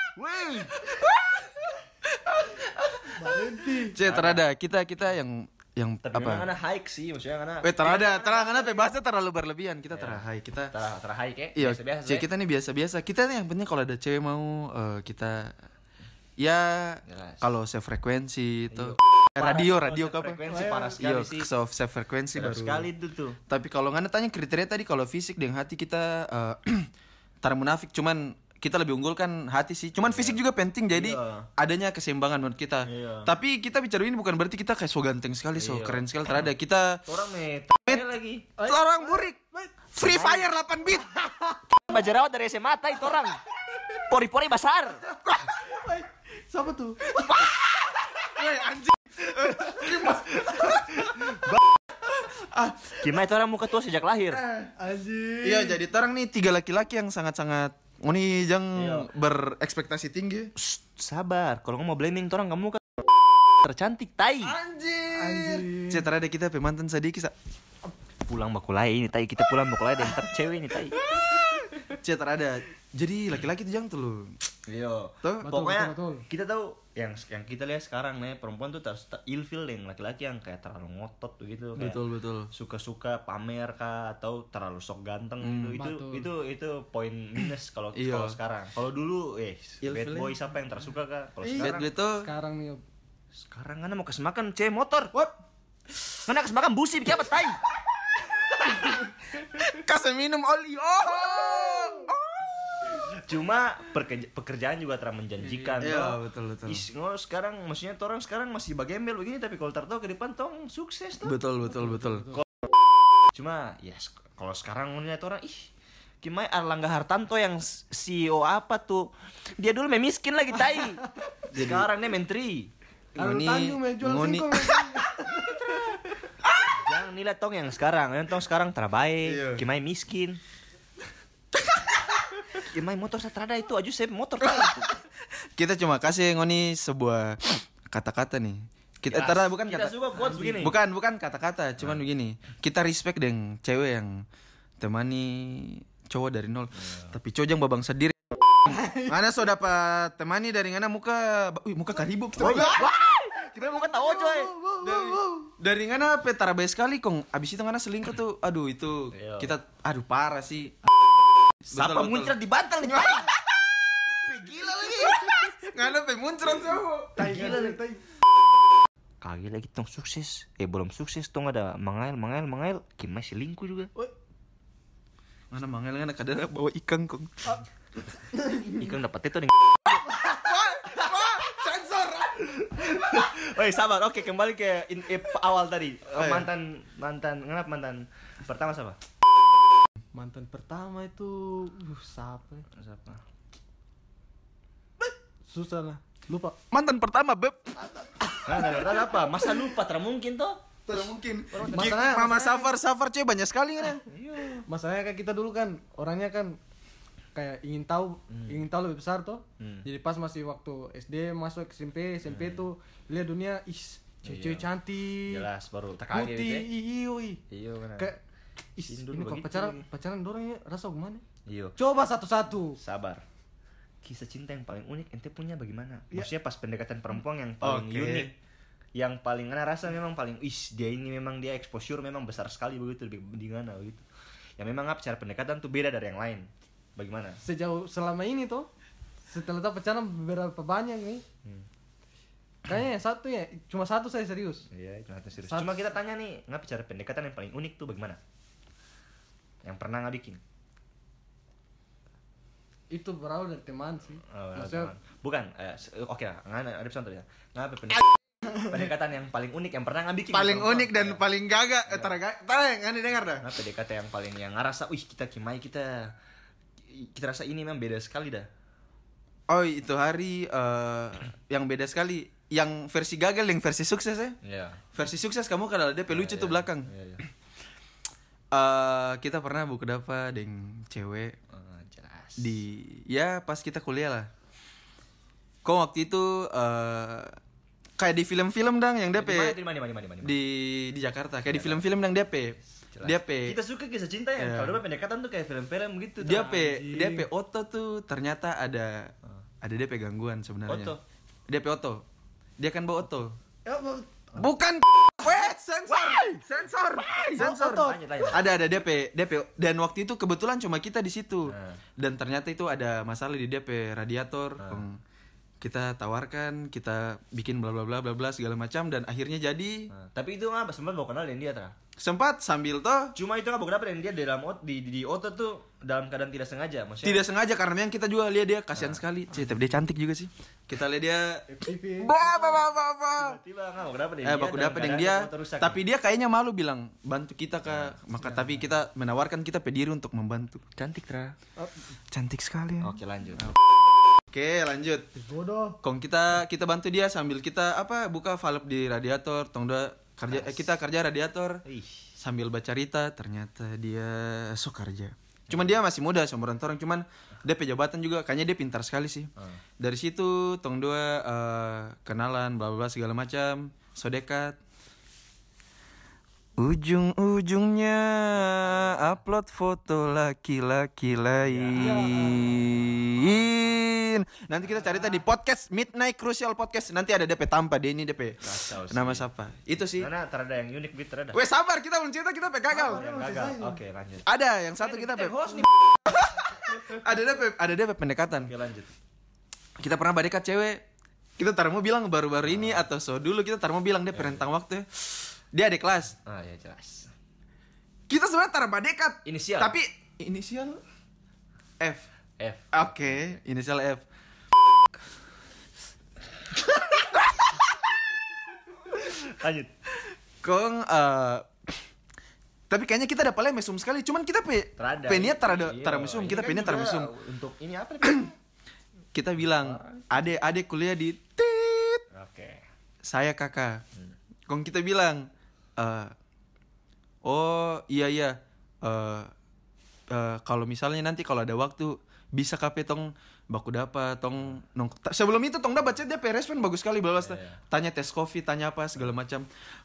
woi. Cek terada kita kita yang yang Tapi apa anak hike sih, maksudnya anak Eh, terada, terang karena bahasa terlalu berlebihan. Kita Iya. terahai, kita Tera tera hike ya. Iya, biasa-biasa. cewek kita nih biasa-biasa. Kita nih yang penting kalau ada cewek mau eh, kita ya kalau save frekuensi itu Parah radio radio konsep apa? frekuensi parah Iya, sekali sih. so save frekuensi baru. sekali itu tuh. Tapi kalau nggak tanya kriteria tadi kalau fisik dengan hati kita eh tar munafik cuman kita lebih unggulkan hati sih. Cuman fisik juga penting jadi Iya. adanya keseimbangan menurut kita. Iya. Tapi kita bicara ini bukan berarti kita kayak so ganteng sekali, so Iya. keren sekali. Terada kita Orang met lagi. orang burik. Free Fire 8 bit. Bajarawat dari SMA tai itu orang. Pori-pori besar. Siapa tuh? Woi anjing. Gimana itu orang muka tua sejak lahir? Anjing. Iya, jadi terang nih tiga laki-laki yang sangat-sangat Oni jang Iya. berekspektasi tinggi. Shh, sabar, kalau ngomong blaming orang kamu kan tercantik tai. Anjing. Cek terada kita pemantan sadiki sa. Pulang bakulai ini tai, kita pulang bakulai dan ntar cewek ini tai. Cek terada. Jadi laki-laki itu jang tuh. Iya. Pokoknya betul, betul. kita tahu yang yang kita lihat sekarang nih perempuan tuh terus ilfil yang laki-laki yang kayak terlalu ngotot begitu kayak Betul betul. suka-suka pamer kah atau terlalu sok ganteng gitu itu betul. itu itu poin minus kalau Iya. kalau sekarang kalau dulu eh bad boy siapa yang tersuka kah kalau sekarang tuh Sekarang nih sekarang kan mau kesemakan cewek motor what mana kesemakan busi bikin apa tai kasih minum oli. Oh. Cuma pekerjaan juga terlalu menjanjikan Iya, toh. betul, betul. Is, ngo, sekarang maksudnya orang sekarang masih bagembel begini tapi kalau tahu ke depan tong sukses tuh Betul betul betul. cuma ya kalau sekarang ngeliat orang ih Gimana Erlangga Hartanto yang CEO apa tuh Dia dulu memiskin lagi tai Sekarang dia menteri Anu Ngoni-. Jangan nilai tong yang sekarang Yang tong sekarang terbaik Iya. Gimana miskin Gimana motor satrada itu Aju saya motor. Kita cuma kasih ngoni sebuah kata-kata nih. Kita Kita- tara bukan kita kata. suka quotes begini. Bukan bukan kata-kata, cuman begini. Kita respect dengan cewek yang temani cowok dari nol. Tapi cowok yang babang sendiri. Mana so dapat temani dari mana muka Wih, muka karibu kita. Kita mau kata oh coy dari, dari mana petara baik sekali kong abis itu mana selingkuh tuh aduh itu Iya. kita aduh parah sih Siapa Betul, betul. muncrat di bantal nih gila lagi. Ngana pe muncrat cowok Tai gila nih, tai. Kagak lagi tong sukses. Eh belum sukses tong ada mangail mangail mangail Gimana selingkuh juga. Ngana mangel ngana kadang bawa ikan kong. Ikan dapat itu nih Woi sabar, oke kembali ke in- eh, awal tadi. Oh, mantan mantan kenapa mantan pertama siapa? Mantan pertama itu uh, siapa? ya? Siapa? Susah lah. Lupa. mantan pertama beb Nah, nah, nah, apa? Masa lupa? Tidak mungkin toh? tidak mungkin Masalahnya- mama safar safar cewek banyak sekali kan Masalahnya kan kita dulu kan orangnya kan kayak ingin tahu ingin tahu lebih besar tuh. Hmm. Jadi pas masih waktu SD masuk SMP SMP tuh lihat dunia is cewek-cewek Iya. cantik. Jelas baru tak kaget Putih, gitu ya. iyo. Iya. Kayak is ini kok pacaran pacaran dorongnya rasa gimana? Iya. Coba satu-satu. Sabar. Kisah cinta yang paling unik ente punya bagaimana? Ya. Maksudnya pas pendekatan perempuan yang paling Oke. unik. Yang paling ana rasa memang paling is dia ini memang dia exposure memang besar sekali begitu di, di mana begitu. Yang memang apa cara pendekatan tuh beda dari yang lain. Bagaimana? Sejauh selama ini tuh setelah tahu pacaran beberapa banyak nih. Hmm. Kayaknya satu ya cuma satu saya serius. Iya, itu hati serius. Sat- Cuma kita tanya nih, ngapa cara pendekatan yang paling unik tuh bagaimana? Yang pernah nggak bikin? Itu berawal dari teman sih. Oh, Maksudnya teman. Bukan, eh, se- oke lah, nggak ada ada contoh ya. Ngapa pendekatan, pendekatan yang paling unik yang pernah nggak bikin? paling perempuan? unik dan Iya. paling gaga eh tara gaga tara ngana dengar dah Nah, PDKT yang paling yang ngerasa, wih kita kimai kita kita rasa ini memang beda sekali dah. oh itu hari eh, yang beda sekali yang versi gagal yang versi sukses ya Iya. versi sukses kamu kalau dia pelucu tuh belakang Iya, iya. Eh, kita pernah buku dapat dengan cewek Oh, jelas. di ya pas kita kuliah lah kok waktu itu eh kayak di film-film dang yang DP mana, di mana, di mana, di mana, di mana? di di Jakarta kayak di film-film dang DP Jelas. DP Kita suka kisah cinta ya. Iya. Kalau dulu pendekatan tuh kayak film-film gitu. dia dah. P DP Oto tuh ternyata ada ada DP gangguan sebenarnya Oto? DP Oto dia kan bawa Oto ya, bu- bukan wes sensor, sensor, sensor. Lanjut, lanjut. Ada ada DP, DP. Dan waktu itu kebetulan cuma kita di situ. Nah. Dan ternyata itu ada masalah di DP radiator. Kong Kita tawarkan, kita bikin bla bla bla bla bla segala macam dan akhirnya jadi Nah, tapi itu nggak sempat mau kenal dengan dia tra. sempat sambil toh Cuma itu nggak dapat dengan dia di dalam ot di, di, di otot tuh dalam keadaan tidak sengaja. Maksudnya tidak sengaja karena memang kita juga lihat dia kasihan sekali. Cih, tapi dia cantik juga sih. Kita lihat dia. Ba ba ba ba ba. tiba nggak mau dengan Eh, baku dapat dengan dia, tapi dia kayaknya malu bilang bantu kita kak. Maka tapi kita menawarkan kita pediri untuk membantu. cantik tra. Cantik sekali. Oke lanjut. Oke lanjut. Bodoh. Kong kita kita bantu dia sambil kita apa buka valve di radiator. Tong dua kerja eh, kita kerja radiator Ih. sambil baca cerita. Ternyata dia sok kerja. Cuman dia masih muda seumuran orang cuman dia pejabatan juga kayaknya dia pintar sekali sih. Dari situ tong dua eh, kenalan bla bla bla segala macam. So dekat. Ujung-ujungnya upload foto laki-laki lain. Nanti kita cari tadi podcast Midnight Crucial Podcast. Nanti ada DP tanpa Denny DP. Kacau sih. Nama siapa? Itu sih. Karena terada yang unik bit terada. Weh sabar kita belum cerita kita pe gagal. Yang gagal. Oke lanjut. Ada yang satu kita pe. host nih. Ada DP ada DP pendekatan. Oke lanjut. Kita pernah berdekat cewek. Kita tar mau bilang baru-baru ini atau so dulu kita tar mau bilang dia perentang waktu. Dia ada kelas. Ah ya jelas. Kita sebenarnya tar berdekat. Inisial. Tapi inisial F. F. Oke, inisial F. Lanjut. Kong eh tapi kayaknya kita dapat mesum sekali. Cuman kita pe Terada. pe niat tar ada Iya, mesum, ini kita kan pe niat tar juga mesum. Untuk ini apa nih? Kita bilang, "Ade, ade kuliah di tit." Oke. Saya kakak. Kong kita bilang, eh "Oh, iya iya. Eh eh, kalau misalnya nanti kalau ada waktu bisa kape tong baku dapat tong nong sebelum itu tong dapat dia pe respon bagus sekali balas Iya, iya. tanya tes covid tanya apa segala macam